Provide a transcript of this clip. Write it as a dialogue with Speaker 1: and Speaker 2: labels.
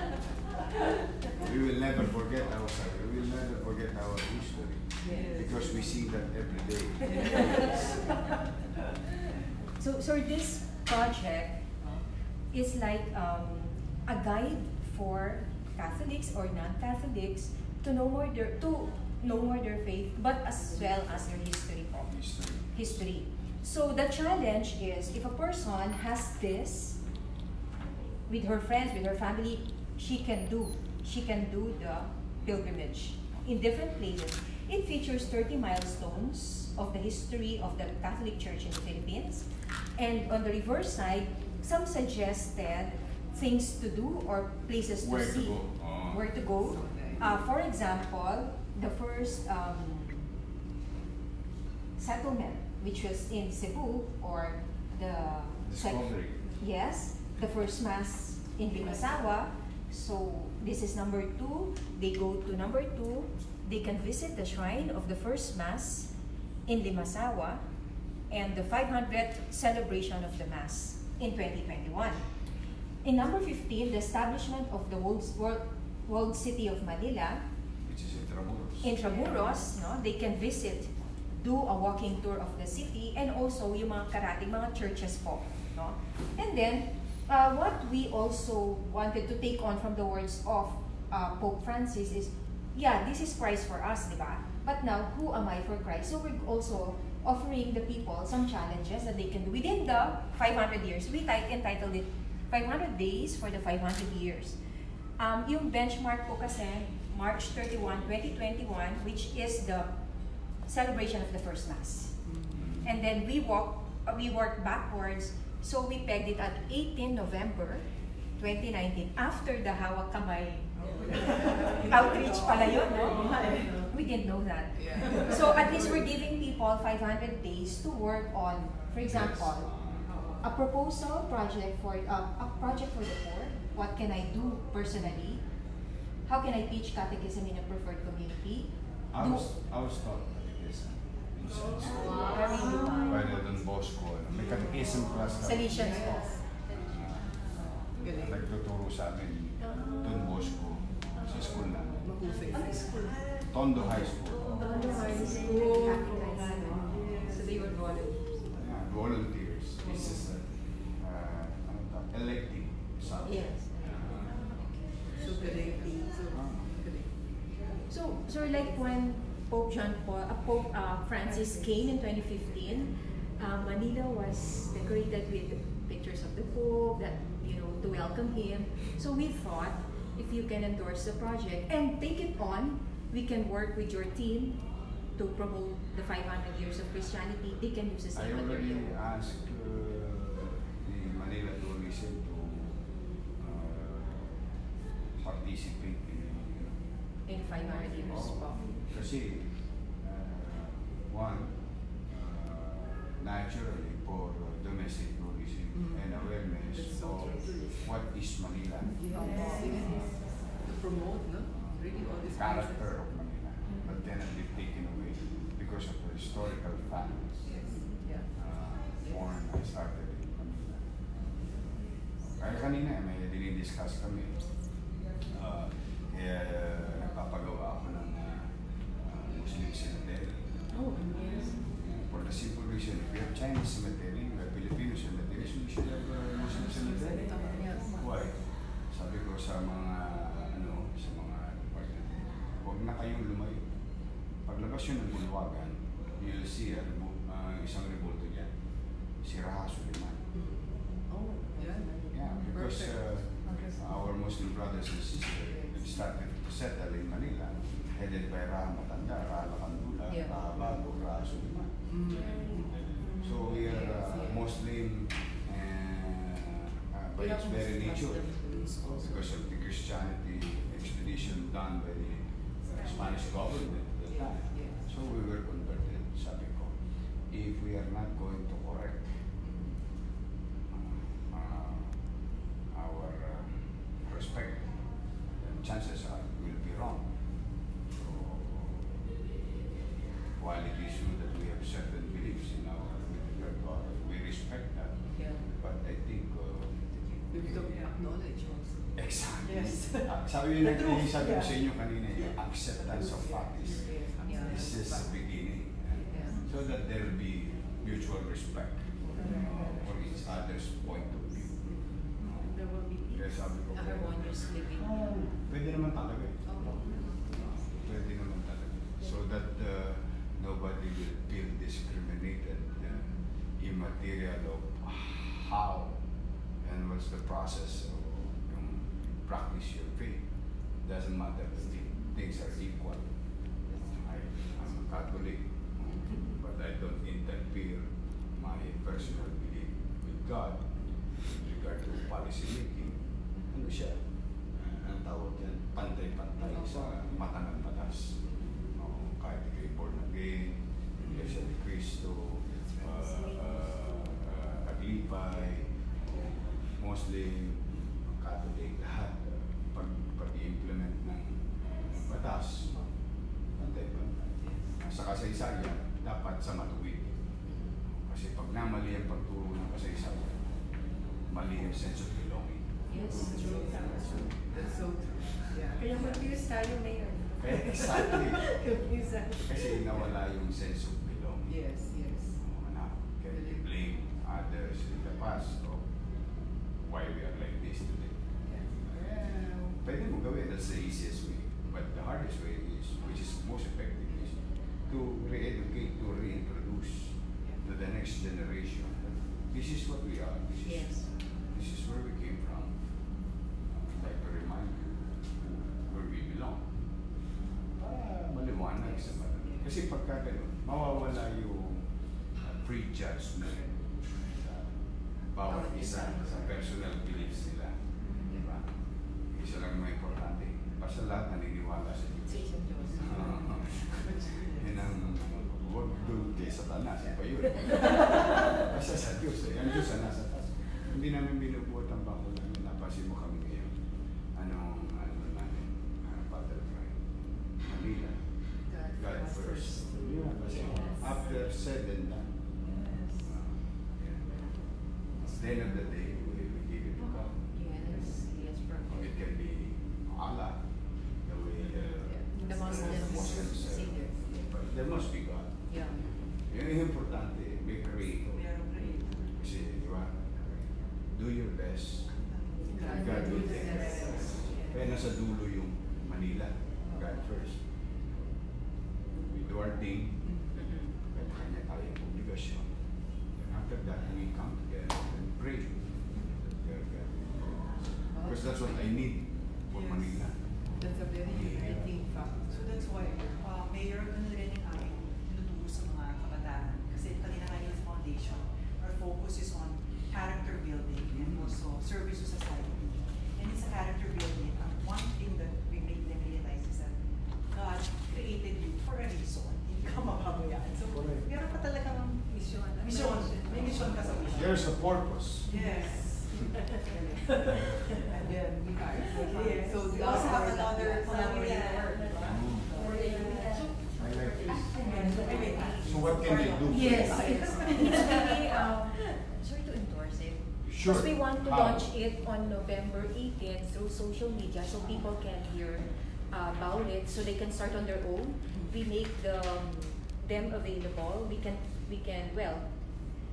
Speaker 1: we will never forget our we will never forget our history because we see that every day.
Speaker 2: So, so this project uh, is like um, a guide for Catholics or non-Catholics to know more their to know more their faith, but as well as their history.
Speaker 1: History.
Speaker 2: history. So the challenge is if a person has this with her friends, with her family, she can do she can do the pilgrimage in different places. It features 30 milestones of the history of the Catholic Church in the Philippines. And on the reverse side, some suggested things to do or places to
Speaker 1: Where
Speaker 2: see.
Speaker 1: go. Oh.
Speaker 2: Where to go. Uh, for example, the first um, settlement, which was in Cebu, or the sec-
Speaker 1: Discovery.
Speaker 2: yes, the first mass in Limasawa. So this is number two. They go to number two. They can visit the shrine of the first mass in Limasawa and the 500th celebration of the mass in 2021. In number 15, the establishment of the world, world, world city of Manila
Speaker 1: Which is Intramuros.
Speaker 2: Intramuros, no, they can visit, do a walking tour of the city, and also yung mga karating, mga churches po. No? And then, uh, what we also wanted to take on from the words of uh, Pope Francis is, yeah, this is Christ for us, di ba? But now, who am I for Christ? So we're also offering the people some challenges that they can do within the 500 years. We tit- entitled it 500 Days for the 500 Years. Um, yung benchmark po kasi March 31, 2021, which is the celebration of the first mass. And then we walk, we work backwards, so we pegged it at 18 November 2019 after the Hawak Kamay outreach pala yun, no? We didn't know that. So at least we're giving people 500 days to work on, for example, a proposal project for uh, a project for the poor. What can I do personally? How can I teach catechism in a preferred community?
Speaker 1: I
Speaker 2: Do-
Speaker 1: was, I was taught catechism. in San School.
Speaker 2: Very.
Speaker 1: By the Don Bosco. ano. May catechism class kami.
Speaker 2: Salesians po.
Speaker 3: Galing.
Speaker 1: Nagtuturo sa amin Don Bosco sa school na.
Speaker 3: Mahusay
Speaker 4: Ano school?
Speaker 1: Tondo High School.
Speaker 4: Tondo High
Speaker 3: School.
Speaker 4: So they were volunteers.
Speaker 1: Yeah, volunteers. This is a, uh, ano to, elective subject.
Speaker 2: Yes.
Speaker 3: So galing. So galing.
Speaker 2: So, so like when Pope John Paul, uh, Pope uh, Francis came in 2015, uh, Manila was decorated with pictures of the Pope that you know to welcome him. So we thought if you can endorse the project and take it on, we can work with your team to promote the 500 years of Christianity. They can use the
Speaker 1: I
Speaker 2: same
Speaker 1: already
Speaker 2: material.
Speaker 1: asked uh, the Manila Tourism to uh, participate in
Speaker 2: in 500 years
Speaker 1: Oh. Kasi, naturally for domestic tourism
Speaker 3: Mm.
Speaker 1: and awareness
Speaker 3: so
Speaker 1: of what is Manila.
Speaker 3: Yes. To promote, no? Really all these
Speaker 1: character of. Manila, but then they've taken away because of the historical facts.
Speaker 3: Yes. Yeah.
Speaker 1: Uh, born I started in Manila. Kaya kanina may dinidiscuss kami. Uh, kaya uh, nagpapagawa ako ng uh, uh, Muslim.
Speaker 2: Oh, yes.
Speaker 1: For the simple reason, if we have Chinese cemetery, we have Filipino cemeteries, we should have uh, Muslim cemetery. Why? Sabi ko sa mga ano, sa mga department, huwag na kayong lumayo. Paglabas yun ng bulwagan, you'll see a rebu- uh, isang rebulto dyan. Si Raha Suleiman.
Speaker 3: Oh, yeah.
Speaker 1: Yeah, because uh, our Muslim brothers and sisters have started to settle in Manila, headed by Raha Matanda, Raha. Raha Bago.
Speaker 3: Mm.
Speaker 1: So we are uh, Muslim and uh, by its very nature, because of the Christianity expedition done by the uh, Spanish government at the time.
Speaker 3: Yeah.
Speaker 1: So we were converted, sabi ko. If we are not going to correct Sabi yun
Speaker 3: The
Speaker 1: na
Speaker 3: truth,
Speaker 1: sabi ko sa inyo kanina, yung acceptance of fact is,
Speaker 3: Yeah.
Speaker 1: is the beginning. So that there will be mutual respect for each other's point of view.
Speaker 2: There will be
Speaker 1: Kaya sabi ko,
Speaker 2: living.
Speaker 1: pwede naman talaga eh. Pwede naman talaga. So that uh, nobody will feel discriminated uh, immaterial of how and what's the process of yung practice your faith. Doesn't matter. Things are equal. I, I'm a Catholic, but I don't interfere my personal belief with God with regard to policy making. Ano siya? Ang tawag yan, pantay-pantay sa mata ng batas. No, kahit ikay born again, Iglesia ni Cristo, uh, uh, uh, Aglipay, Muslim, Catholic, lahat. Pag, pag-implement ng ng batas, pantay-pantay. Sa kasaysayan, dapat sa matuwid. Kasi pag namali ang pagturo ng kasaysayan, mali ang sense of belonging.
Speaker 2: Yes, true.
Speaker 3: That's so true. Yeah.
Speaker 4: Kaya confused tayo ngayon.
Speaker 1: Eh, exactly.
Speaker 4: confused.
Speaker 1: Kasi nawala yung sense of belonging.
Speaker 3: Yes, yes.
Speaker 1: Ano, can you blame others in the past of why we are like this today? Eh, pwede mo gawin. That's the easiest way. But the hardest way is, which is most effective, is to re-educate, to reintroduce to the next generation. This is what we are. This is,
Speaker 2: Yes.
Speaker 1: this is where we came from. I'd like to remind you who- where we belong. Kasi pagka ganun, mawawala yung uh, prejudgment sa bawat isa sa personal beliefs nila. Di ba? Isa lang may importante. Basta lahat naniniwala sa Diyos.
Speaker 3: Sa isang Diyos.
Speaker 1: Ah, Yan ang huwag doon kay Satanas. Iba yun. Basta sa Diyos. Eh. Ang Diyos ang nasa taas. Hindi namin binubuhat ang bako namin. Napasin mo kami ngayon. Anong ano namin? First. Kasi after said and done. Uh. At the end of the day, we, we give it to God.
Speaker 2: Yes, yes,
Speaker 1: Or
Speaker 2: perfect.
Speaker 1: it can be Allah, the way uh,
Speaker 2: The Muslims,
Speaker 1: Muslims say.
Speaker 2: Savior.
Speaker 1: But there must be God.
Speaker 2: Yeah.
Speaker 1: Yun yung importante, may creator.
Speaker 5: Merong great.
Speaker 1: Kasi, di ba? Do your best.
Speaker 3: God
Speaker 1: God will
Speaker 3: will
Speaker 1: take
Speaker 3: do the
Speaker 1: care.
Speaker 3: rest.
Speaker 1: Kaya nasa dulo yung Manila. God first. We do our thing.
Speaker 2: Mhm.
Speaker 1: Kaya kanya tayong obligasyon. And after that, we come together and pray. God, God. Because that's what I need for
Speaker 5: Yes.
Speaker 1: Manila.
Speaker 3: That's a very uniting fact.
Speaker 5: So that's why, uh, Mayor, ganun rin yung aming tinuturo sa mga kabataan. Kasi kanina nga yung foundation, our focus is on character building and also service to society. And in sa character building, uh, one thing that we make them realize is that God created you for a reason. Hindi ka mababayaan. So,
Speaker 1: Correct.
Speaker 5: meron ka talagang
Speaker 4: Mission.
Speaker 5: mission. May mission ka sa mission.
Speaker 1: There's a purpose.
Speaker 5: Yes.
Speaker 3: And then we are.
Speaker 5: Yes.
Speaker 3: So
Speaker 5: we also have
Speaker 3: other-
Speaker 5: another collaborator.
Speaker 1: I like this. So what can they do?
Speaker 2: Yes, it's, it's really, um, sorry to endorse it.
Speaker 1: Sure.
Speaker 2: Because we want to
Speaker 1: How?
Speaker 2: launch it on November 18th through social media so people can hear uh, about it, so they can start on their own. We make the, um, them available. We can, we can, well,